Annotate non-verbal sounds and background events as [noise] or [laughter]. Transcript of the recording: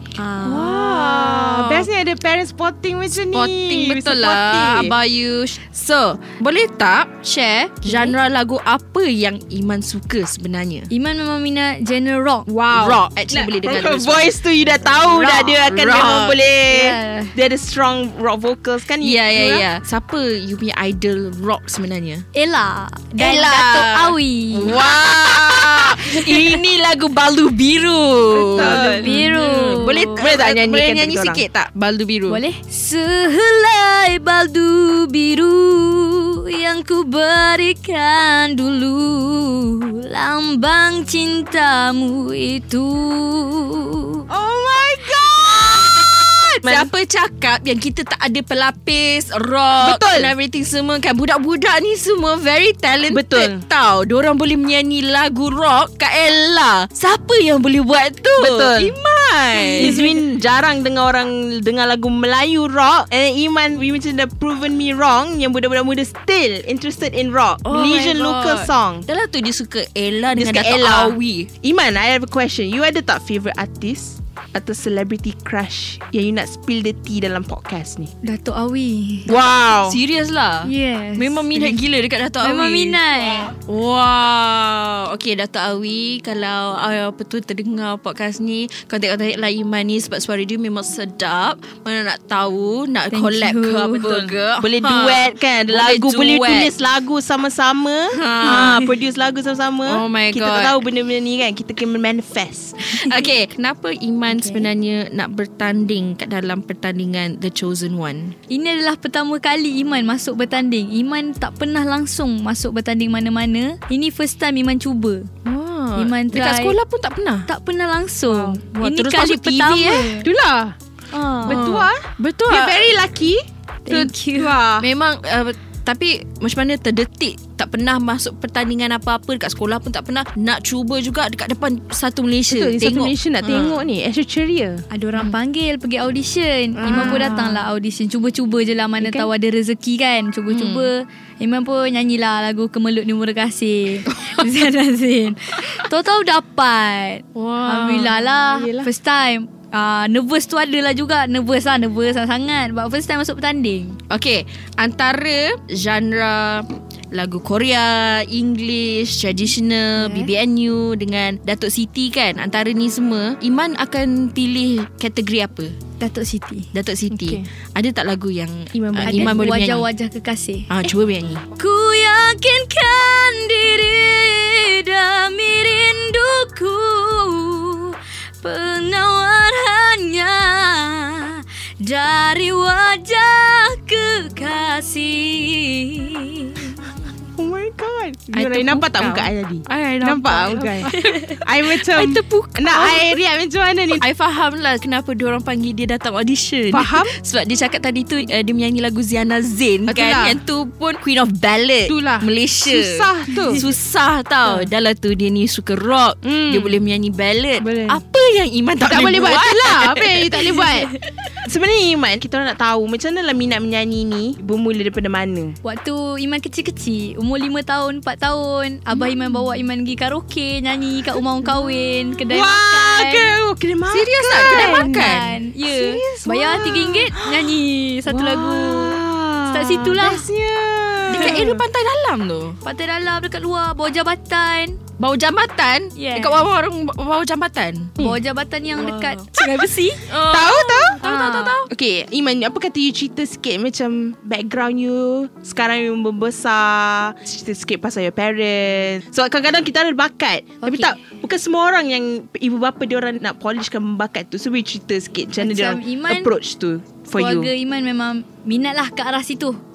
Ah. Wow Best ni Ah, ada parents supporting macam ni Potting betul lah Supporting. Abayu So Boleh tak Share Genre lagu apa Yang Iman suka sebenarnya Iman memang minat genre rock. Wow Rock Actually boleh dengar From dulu suara. voice tu You dah tahu dah Rock, Dia akan rock. memang boleh Yeah. Dia ada strong rock vocals kan Ya ya Nura? ya Siapa you punya idol rock sebenarnya Ella dan Ella. Datuk Awi. Wow Ini lagu Balu Biru Betul. Biru. Boleh Boleh tak nyanyikan Boleh untuk nyanyi kita orang? sikit tak Balu Biru Boleh? Sehelai baldu biru yang ku berikan dulu lambang cintamu itu. Oh my god Siapa cakap yang kita tak ada pelapis, rock Betul. and everything semua kan. Budak-budak ni semua very talented Betul. tau. Diorang boleh menyanyi lagu rock Kak Ella. Siapa yang boleh buat tu? Betul. Iman. Izwin [laughs] jarang dengar orang dengar lagu Melayu rock And Iman we macam dah proven me wrong Yang budak-budak muda still interested in rock Oh Malaysian my God. local song Dah lah tu dia suka Ella Dia suka dengan Dato' Ella. Awi. Iman I have a question You ada tak favourite artist Atau celebrity crush Yang you nak spill the tea dalam podcast ni Datuk Awi. Wow Serius lah. Yes. Memang minat gila dekat Dato' Awi. Memang minat. Wow. Okay, Dato' Awi, kalau uh, apa tu terdengar podcast ni, kontak-kontak lah Iman ni sebab suara dia memang sedap. Mana nak tahu, nak Thank collab you. ke apa Betul. ke. Boleh Ha. duet kan Ada Boleh lagu Boleh duet. tulis lagu sama-sama Ha. ha. Produce lagu sama-sama Oh my Kita tak God. tahu benda-benda ni kan Kita kena manifest Okay, kenapa Iman okay. sebenarnya nak bertanding kat dalam pertandingan The Chosen One? Ini adalah pertama kali Iman masuk bertanding. Iman tak pernah langsung masuk bertanding mana-mana. Ini first time Iman cuba. Ah, Wah, Iman dekat try. sekolah pun tak pernah. Tak pernah langsung. Wah, Ini terus kali masuk TV, pertama. eh. Itulah Ah, Betul Ah. ah. Betul. You're very lucky Thank you. Wah. Memang uh, tapi macam mana terdetik tak pernah masuk pertandingan apa-apa dekat sekolah pun tak pernah nak cuba juga dekat depan satu Malaysia Betul, tengok. Ah. satu tengok Malaysia nak tengok ni Astro ceria Ada orang panggil pergi audition. Iman pun Ah. datanglah audition. Cuba-cuba je lah mana Kan? tahu ada rezeki kan. Cuba-cuba. Hmm. Iman pun nyanyilah lagu Kemelut Numur [laughs] Kasih. Zain Azin. Tahu-tahu dapat. Wah. Alhamdulillah lah. Yelah. First time. uh, nervous tu adalah juga. Nervous lah, nervous sangat-sangat. Sebab first time masuk pertanding. Okay Antara genre lagu Korea, English, traditional, Ya. Yeah. BBNU dengan Datuk Siti kan. Antara ni semua, Iman akan pilih kategori apa? Datuk Siti. Datuk Okay. Siti. Okay. Ada tak lagu yang Iman ah, boleh- Iman boleh menyanyi? wajah-wajah kekasih. Ah, cuba nyanyi. Ku yakinkan diri demi rinduku Penawar hanya dari wajah kekasih Oh my god. I Yurai, nampak tak muka terpukau. I tadi? I Nampak tak [laughs] muka I? I macam... I terpukau. Nak I react macam mana ni? I faham lah kenapa diorang panggil dia datang audition. Faham? [laughs] Sebab dia cakap tadi tu uh, dia menyanyi lagu Ziana Zain Itulah. kan. Yang tu pun Queen of Ballad. Itulah. Malaysia. Susah tu. Susah tau. Dah lah tu dia ni suka rock. Hmm. Dia boleh menyanyi ballad. Boleh. Apa yang Iman tak, tak boleh buat, buat? tu lah Apa yang you tak boleh buat [laughs] Sebenarnya Iman Kita orang nak tahu Macam mana lah minat menyanyi ni Bermula daripada mana Waktu Iman kecil-kecil Umur 5 tahun, 4 tahun Abah Iman bawa Iman pergi karaoke Nyanyi kat rumah orang kahwin Kedai Wah makan ke oh, Kena makan Serius tak? Kedai makan? Ya Kan? Serius, Bayar wah. RM3 Nyanyi Satu lagu Start situ lah. Bestnya [laughs] Dekat area pantai dalam tu. Pantai dalam Dekat luar Bawah jabatan Bawah jambatan. Yes. Dekat bawah orang bawah jambatan. Bawah jabatan yang dekat Sungai [laughs] Besi. Oh. Tahu tahu Tahu, tahu, tahu, tahu. Okay Iman apa kata you cerita sikit Macam background you Sekarang you membesar Cerita sikit pasal your parents So kadang-kadang kita ada bakat okay. Tapi Okay. tak Bukan semua orang yang Ibu bapa diorang nak polishkan bakat tu So we cerita sikit Macam mana Macam diorang Iman, approach tu For you Keluarga Iman memang Minat lah ke arah situ